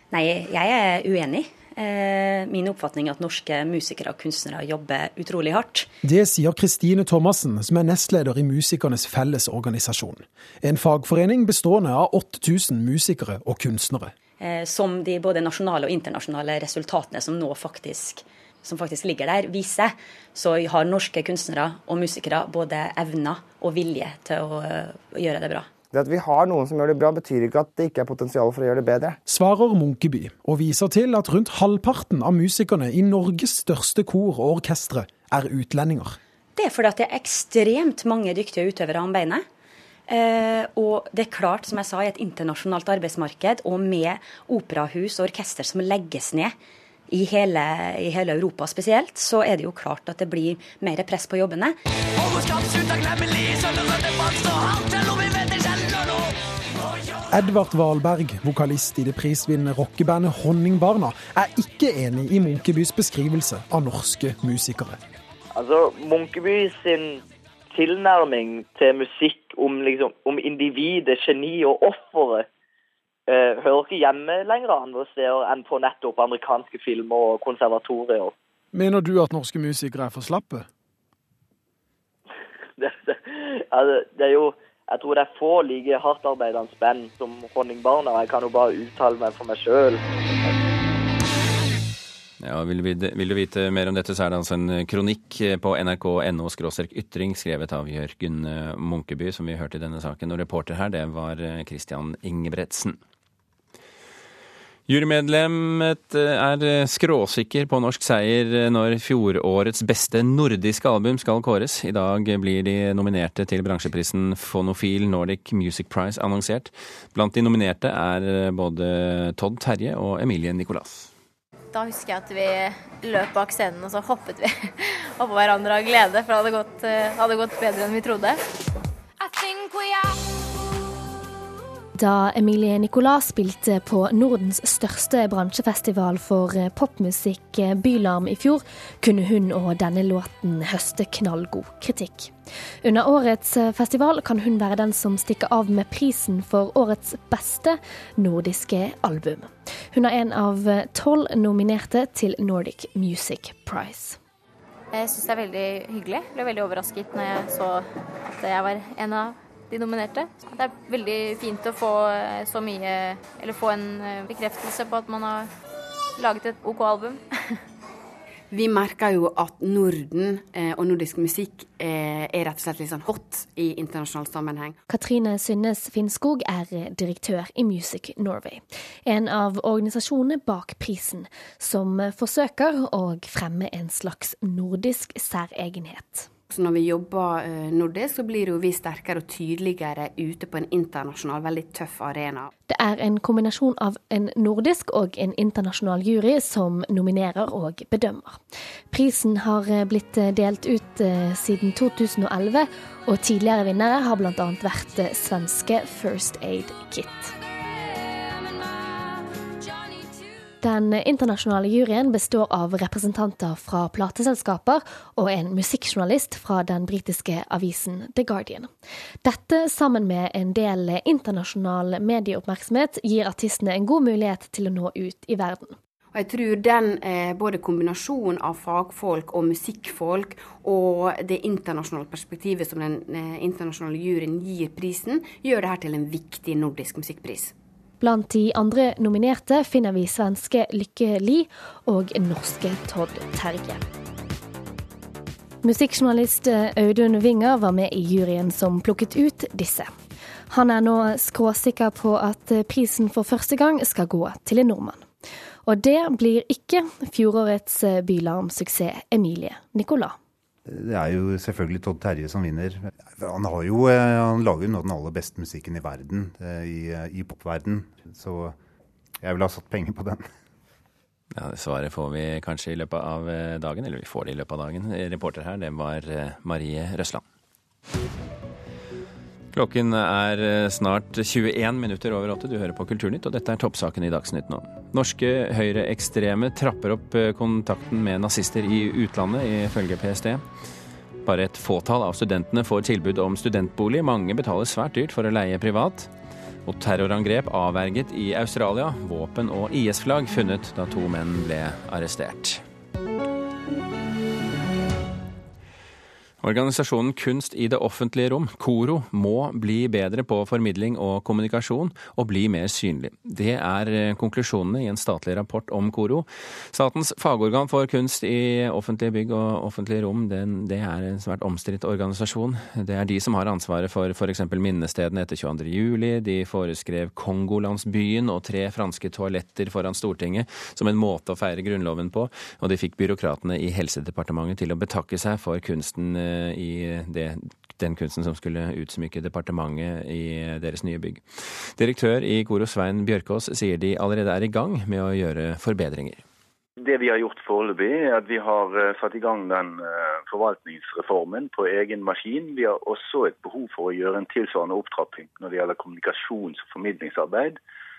Nei, jeg er uenig. Eh, min oppfatning er at norske musikere og kunstnere jobber utrolig hardt. Det sier Kristine Thomassen, som er nestleder i Musikernes Fellesorganisasjon. En fagforening bestående av 8000 musikere og kunstnere. Eh, som de både nasjonale og internasjonale resultatene som nå faktisk, som faktisk ligger der, viser, så har norske kunstnere og musikere både evner og vilje til å gjøre det bra. Det at vi har noen som gjør det bra, betyr ikke at det ikke er potensial for å gjøre det bedre. Svarer Munkeby, og viser til at rundt halvparten av musikerne i Norges største kor og orkestre er utlendinger. Det er fordi at det er ekstremt mange dyktige utøvere om beinet. Eh, og det er klart, som jeg sa, i et internasjonalt arbeidsmarked og med operahus og orkester som legges ned i hele, i hele, Europa spesielt, så er det jo klart at det blir mer press på jobbene. Edvard Valberg, vokalist i det prisvinnende rockebandet Honningbarna, er ikke enig i Munkebys beskrivelse av norske musikere. Altså, Munkeby sin tilnærming til musikk om, liksom, om individet, geni og offeret uh, hører ikke hjemme lenger andre steder enn på nettopp amerikanske filmer og konservatorier. Mener du at norske musikere er for slappe? det, det, altså, det er jo jeg tror det er få like hardtarbeidende band som Honningbarna. Jeg kan jo bare uttale meg for meg sjøl. Ja, vil, vil, du vite mer om dette, så er det altså en kronikk på nrk.no ytring, skrevet av Jørgen eh, Munkeby, som vi hørte i denne saken. Og reporter her, det var eh, Christian Ingebretsen. Jurymedlemmet er skråsikker på norsk seier når fjorårets beste nordiske album skal kåres. I dag blir de nominerte til bransjeprisen Fonofil Nordic Music Prize annonsert. Blant de nominerte er både Todd Terje og Emilie Nicolas. Da husker jeg at vi løp bak scenen, og så hoppet vi oppå hverandre av glede, for det hadde gått, hadde gått bedre enn vi trodde. Da Emilie Nicolas spilte på Nordens største bransjefestival for popmusikk, Bylarm, i fjor, kunne hun og denne låten høste knallgod kritikk. Under årets festival kan hun være den som stikker av med prisen for årets beste nordiske album. Hun er en av tolv nominerte til Nordic Music Prize. Jeg syns det er veldig hyggelig. Jeg ble veldig overrasket når jeg så at jeg var en av de nominerte. Det er veldig fint å få eh, så mye Eller få en eh, bekreftelse på at man har laget et OK album. Vi merker jo at Norden eh, og nordisk musikk er rett og slett litt sånn hot i internasjonal sammenheng. Katrine Synnes Finnskog er direktør i Music Norway, en av organisasjonene bak prisen, som forsøker å fremme en slags nordisk særegenhet. Så når vi jobber eh, nordisk, så blir jo vi sterkere og tydeligere ute på en internasjonal, veldig tøff arena. Det er en kombinasjon av en nordisk og en internasjonal jury som nominerer og bedømmer. Prisen har eh, blitt eh, delt ut siden 2011, og tidligere vinnere har bl.a. vært svenske First Aid Kit. Den internasjonale juryen består av representanter fra plateselskaper og en musikkjournalist fra den britiske avisen The Guardian. Dette, sammen med en del internasjonal medieoppmerksomhet, gir artistene en god mulighet til å nå ut i verden. Og jeg tror den eh, både kombinasjonen av fagfolk og musikkfolk og det internasjonale perspektivet som den eh, internasjonale juryen gir prisen, gjør dette til en viktig nordisk musikkpris. Blant de andre nominerte finner vi svenske Lykke Li og norske Todd Terje. Musikkjournalist Audun Winger var med i juryen som plukket ut disse. Han er nå skråsikker på at prisen for første gang skal gå til en nordmann. Og det blir ikke fjorårets Bylarm-suksess Emilie Nicolas. Det er jo selvfølgelig Todd Terje som vinner. Han, jo, eh, han lager jo av den aller beste musikken i verden, eh, i, eh, i popverden. Så jeg ville ha satt penger på den. Ja, Svaret får vi kanskje i løpet av dagen, eller vi får det i løpet av dagen. Reporter her, det var Marie Røsland. Klokken er snart 21 minutter over åtte. Du hører på Kulturnytt, og dette er toppsaken i Dagsnytt nå. Norske høyreekstreme trapper opp kontakten med nazister i utlandet, ifølge PST. Bare et fåtall av studentene får tilbud om studentbolig. Mange betaler svært dyrt for å leie privat. Og terrorangrep avverget i Australia. Våpen og IS-flagg funnet da to menn ble arrestert. Organisasjonen Kunst i det offentlige rom, KORO, må bli bedre på formidling og kommunikasjon, og bli mer synlig. Det er eh, konklusjonene i en statlig rapport om KORO. Statens fagorgan for kunst i offentlige bygg og offentlige rom, det er en svært omstridt organisasjon. Det er de som har ansvaret for f.eks. minnestedene etter 22. juli. De foreskrev Kongolandsbyen og tre franske toaletter foran Stortinget som en måte å feire Grunnloven på, og de fikk byråkratene i Helsedepartementet til å betakke seg for kunsten eh, i det, den kunsten som skulle utsmykke departementet i deres nye bygg. Direktør i Koro Svein Bjørkås sier de allerede er i gang med å gjøre forbedringer. Det vi har gjort foreløpig, er at vi har eh, satt i gang den eh, forvaltningsreformen på egen maskin. Vi har også et behov for å gjøre en tilsvarende opptrapping når det gjelder kommunikasjons- og formidlingsarbeid.